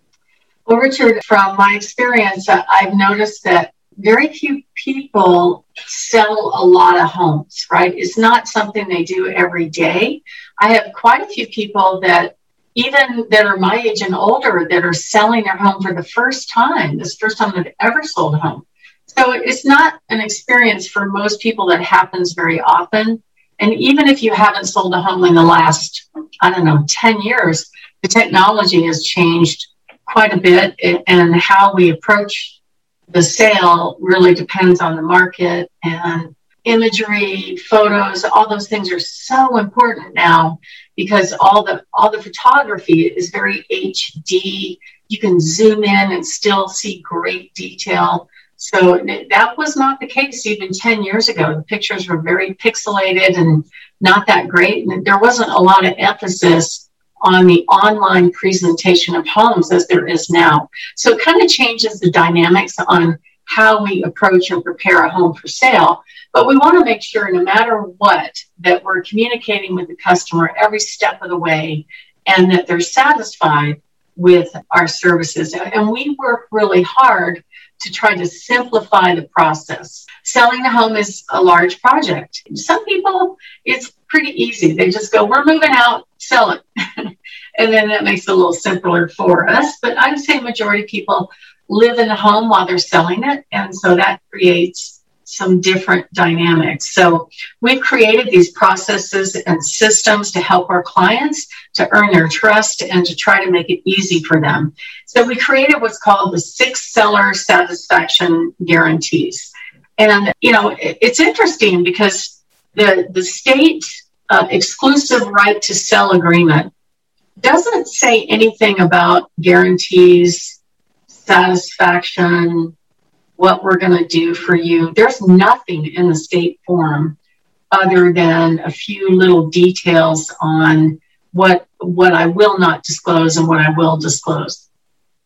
well, Richard, from my experience, I've noticed that very few people sell a lot of homes, right? It's not something they do every day. I have quite a few people that even that are my age and older that are selling their home for the first time. This first time they've ever sold a home. So it's not an experience for most people that happens very often. And even if you haven't sold a home in the last, I don't know, 10 years, the technology has changed quite a bit and how we approach the sale really depends on the market and imagery, photos, all those things are so important now because all the all the photography is very HD. You can zoom in and still see great detail. So that was not the case even 10 years ago. The pictures were very pixelated and not that great. And there wasn't a lot of emphasis on the online presentation of homes as there is now. So it kind of changes the dynamics on how we approach and prepare a home for sale. But we want to make sure, no matter what, that we're communicating with the customer every step of the way and that they're satisfied with our services. And we work really hard to try to simplify the process. Selling a home is a large project. Some people, it's pretty easy. They just go, we're moving out, sell it. and then that makes it a little simpler for us. But I'd say majority of people live in the home while they're selling it. And so that creates some different dynamics. So we've created these processes and systems to help our clients to earn their trust and to try to make it easy for them. So we created what's called the six seller satisfaction guarantees. And, you know, it's interesting because the, the state uh, exclusive right to sell agreement doesn't say anything about guarantees, satisfaction, what we're going to do for you. There's nothing in the state form other than a few little details on what what I will not disclose and what I will disclose.